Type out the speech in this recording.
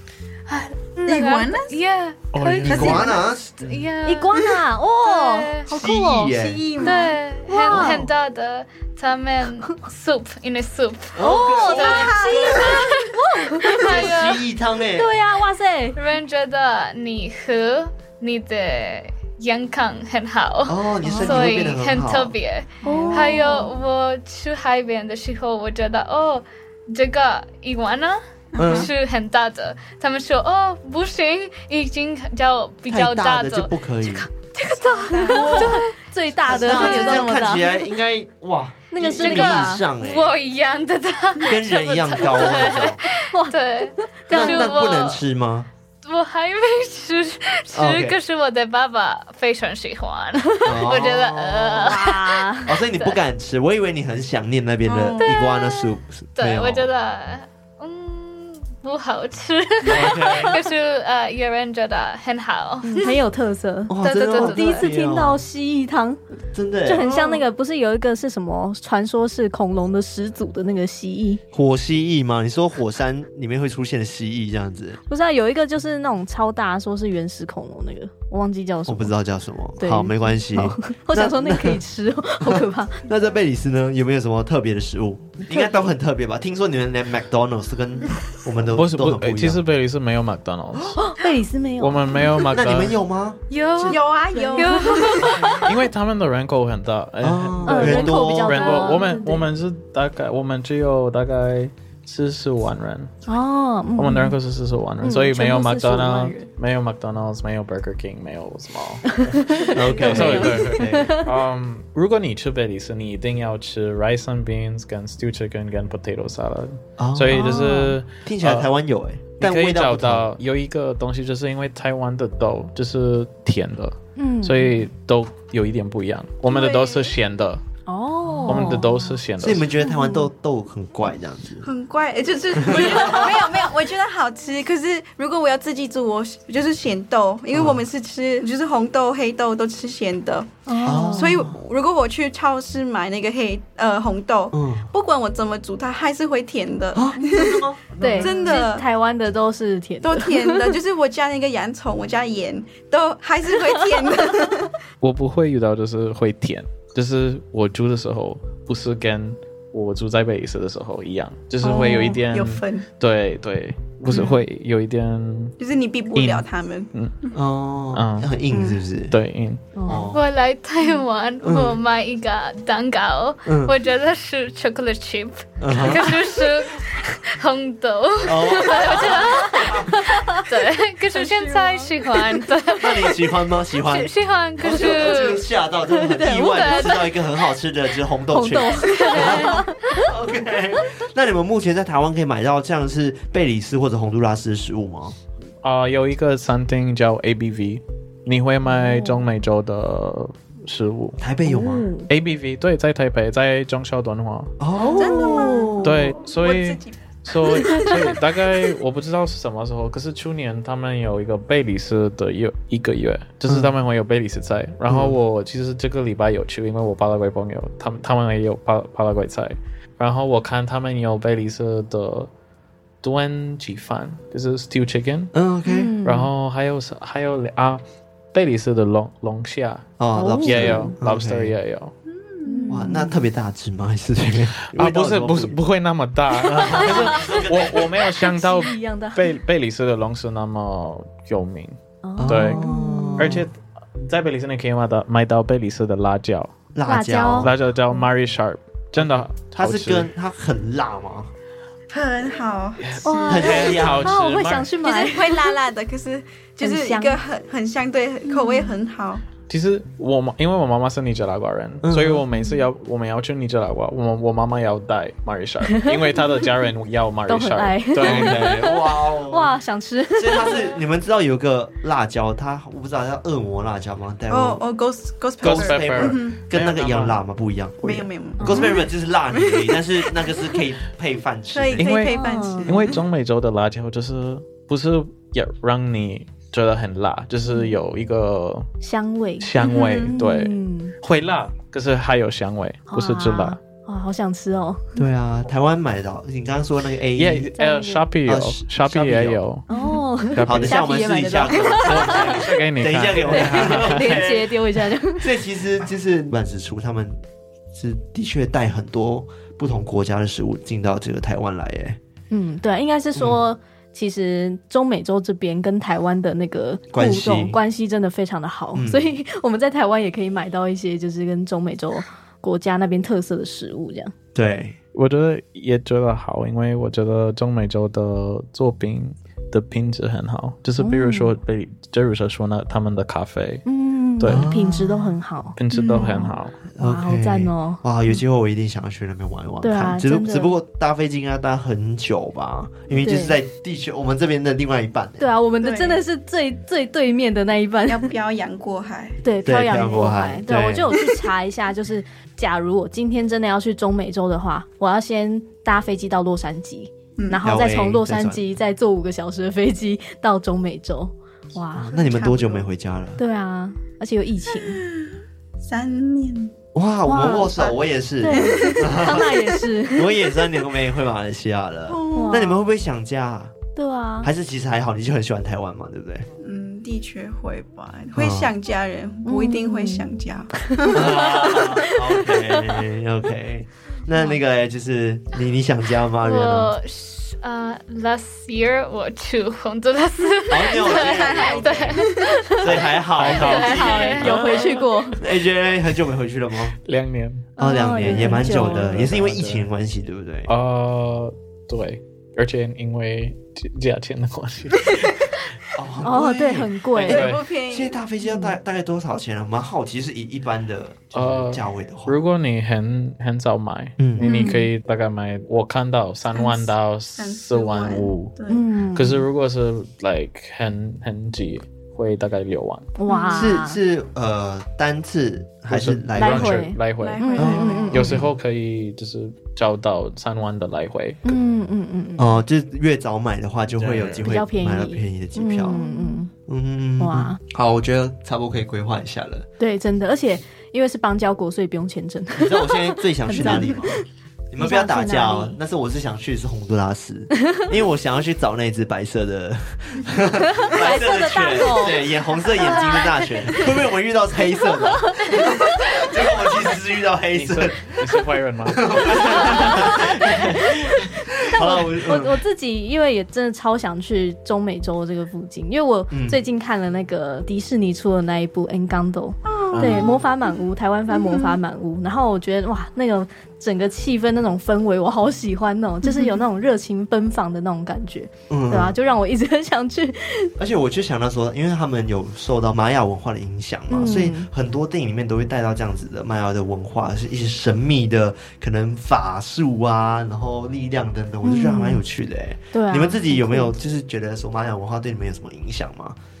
那玩呢？ Yeah，哦可以你你吃管啊， Yeah，伊瓜纳哦，好蜥酷哦蜴！耶，蜥蜴吗？对，很很大的，他们 soup in a soup，哦，啊 蜥还有蜴汤欸诶，对呀、啊哇塞，人觉得你和你的健康很好。哦，你身体所会以变得很好，哦特别。还有我去海边的时候，我觉得哦，这个伊万呢嗯是很大的。他们说哦，不行，已经叫比较太大的。的就不可以。 最大的那有这这样么看大起，来应该哇，那个是一这个以上哎，我一样的大，跟人一样高那种。对，那但是那不能我吃吗？我还没吃吃 OK 可是我的爸爸非常喜欢，我我觉得呃， 哇，哦，所以你不敢吃，我以为你很想念那边的地瓜那 soup，没 对有我觉得嗯不好吃， OK 可是呃有人觉得很好，嗯很有特色。哇，对真对的对好特别哦，对对第一次听到蜥蜴汤，真的欸就耶很像那个，不是有一个是什么？传说是恐龙的始祖的那个蜥蜴，火蜥蜴吗？你说火山里面会出现的蜥蜴这样子，不知道、有一个就是那种超大，说是原始恐龙那个，我忘记叫什我么。不知道叫什么。对好，没关系。好我想说那个可以吃哦， 好可怕。那在贝里斯呢，有没有什么特别的食物？应该都很特别吧？听说你们连 McDonald's 跟我们的不是都不很不一，样。哦其实贝里是没有 McDonald's，贝里斯没我有，们没有那你们 McDonald's，有吗？有 有啊 有，因为他们的人口很大，哎哦呃，人人口比较多人多口。我们对我们是大概我们只有大概四十万人，哦，嗯我们的人口是四十万人，所以没有全部45万 McDonald，人没有 McDonald's，没有 Burger King，没有 什么。 OK，对对对，嗯，如果你去贝里斯，你一定要吃 rice and beans 跟 stew chicken 跟 potato salad，、 哦所以就是听起来台湾有哎、你但可以味道找不同到有一个东西，就是因为台湾的豆就是甜的，嗯所以都有一点不一样。我们的都是对咸的，哦，我们的都是咸的。所以你们觉得台湾豆豆很怪这样子？很怪，呃 就是我觉得没有没有，我觉得好吃。可是如果我要自己煮，我我就是咸豆，因为我们是吃就是红豆、黑豆都吃咸的，哦所以如果我去超市买那个黑呃红豆，嗯，不管我怎么煮，它还是会甜的，对，真的是台湾的都是甜的 都甜 的。就是我加那个洋葱，我加盐，都还是会甜 的。我不会遇到就是会甜，就是我住的时候不是跟我住在贝里斯的时候一样，就是会有一点、哦有分，对对，不是会有一点就是你避不了他们。哦，嗯很硬是不是？对嗯哦，我来台湾，我买一个蛋糕，嗯 我觉得是 chocolate chip，可是是红豆， 哦对，可是现在喜欢，对，那你喜欢吗？喜欢喜。喜欢，可我这个是吓到，真的很意外的吃到一个很好吃的，就是红豆红圈豆。。 OK，那你们目前在台湾可以买到像是贝里斯或者洪都拉斯的食物吗？啊、有一个餐厅叫 ABV，你会卖中美洲的食物。台北有吗？ ABV 对，在台北，在中孝敦化，哦，真的吗？对，所我自以己所以所以大概我不知道是什么时候，可是去年他们有一个贝里斯的月一个月，就是他们会有贝里斯菜。然后我其实这个礼拜有去，因为我巴拉圭朋友，他们他们也有巴巴拉圭菜。然后我看他们有贝里斯的炖鸡饭，就是 stew chicken，、嗯，OK，嗯然后还有是还有啊，贝里斯的龙龙虾哦，也有 OK ，lobster 也有。哇，那特别大只吗？还是这个啊，不是不是不会那么大，就是我我没有想到一样的，贝贝里斯的龙是那么有名，哦对而且在贝里斯你可以买到买到贝里斯的辣椒，辣椒哦辣椒叫 Mary Sharp，真的它好是吃跟它很辣吗？很好，哇很很 好吃啊，我会 Mar- 想去就买是。会辣辣的，可是就是一个很很香，对，口味很好。其实我妈，因为我妈妈是尼加拉瓜人，嗯所以我每次要我们要去尼加拉瓜，我我妈妈要带 Mary Sharp，因为她的家人要 Mary 都很 Sharp 爱对。对 对，哇哦！哇，想吃！所以它是你们知道有一个辣椒，它我不知道叫恶魔辣椒吗？但哦哦，ghost ghost 嗯 Ghost pepper， pepper 跟那个一样辣吗？不一样。没有没有，没有嗯 Ghost pepper 就是辣你而已，但是那个是可以配饭吃可以可的。以因为配饭吃。因为中美洲的辣椒就是不是也让你觉得很辣，就是有一个香味，香味，嗯对，嗯，会辣，可是还有香味，不是只辣哇。哇，好想吃哦！对啊，台湾买到，你刚刚说那个 A 耶 E。，呃在，Shopee 有啊，Shopee Shopee 也有有，哦，好，等一下我们试一下。等下给你一下看给。 我看。 链接丢一下就。所以其实就是乱指出他们是的确带很多不同国家的食物进到这个台湾来，哎， 嗯，对，应该是说，其实中美洲这边跟台湾的那个互关系动关系真的非常的好，嗯所以我们在台湾也可以买到一些就是跟中美洲国家那边特色的食物，这样。对，我觉得也觉得好，因为我觉得中美洲的作品的品质很好，就是比如说被，比如说说呢，他们的咖啡嗯，对品质都很好，品质都很好。哇，好啊 OK 赞哦！哇，有机会我一定想要去那边玩一玩对看。啊只不真的只不过搭飞机应该搭很久吧，因为就是在地球我们这边的另外一半。对啊，我们的对真的是最最对面的那一半，要漂洋过海，对，对漂洋漂过过海海。对，对我就有去查一下，就是假如我今天真的要去中美洲的话，我要先搭飞机到洛杉矶，嗯然后再 LA 从洛杉矶再坐五个小时的飞机到中美洲。哇，啊那你们多久差不多没回家了？对啊，而且有疫情，三年。哇，我们握手，哇我也是，对，康纳也 是。我也三年没回马来西亚了。哇那你们会不会想家啊？对啊，还是其实还好，你就很喜欢台湾嘛，对不对？嗯，的确会吧，会想家人，不一定会想家。嗯 OK OK，那那个嘞就是你你想家吗？人啊我是呃，last year 我去洪都拉斯，好久没对，所以还好。还好还好欸有回去过， AJ 很久没回去了吗？两年，哦，两哦年也也蛮很久久的，了也是因为疫情的关系，对不对？呃，对，而且因为价钱的 关系， 哦，对，很贵很贵对。 对，不便现在宜。大飞机要大大概多少钱啊？蛮好奇，是以一般的就是呃价位的话，如果你很很早买，嗯你你可以大概买，我看到三万到四万五，对，嗯，可是如果是 like 很很挤，会大概六万，哇，是是呃单次还是来来回回来回，来嗯，回嗯嗯有时候可以就是找到三万的来回，嗯嗯嗯嗯嗯，哦，就是越早买的话，就会有机比会较便宜买到便宜的机票。嗯嗯嗯。嗯，哇，好，我觉得差不多可以规划一下了。 对，真的，而且因为是邦交国，所以不用签证。你知道我现在最想去哪 里吗？你们不要打架你想去哪哦里！但是我是想去是洪都拉斯， 因为我想要去找那只白色 的白色的大犬狗，对，眼红色眼睛的大 犬。会不会我们遇到黑色的？ 结果我其实是遇到黑你是色的。你是坏人吗？好了，我 我嗯我自己因为也真的超想去中美洲这个附近，因为我嗯最近看了那个迪士尼出的那一部《Encanto》，对，嗯魔法满屋，台湾翻魔法满屋，然后我觉得哇，那个整个气氛那种氛围我好喜欢哦，就是有那种热情奔放的那种感觉，嗯对啊，就让我一直很想去。而且我就想到说，因为他们有受到玛雅文化的影响嘛，嗯所以很多电影里面都会带到这样子的玛雅的文化，是一些神秘的可能法术啊，然后力量等等，我就觉得还蛮有趣的哎、 对啊，你们自己有没有就是觉得说玛雅文化对你们有什么影响吗？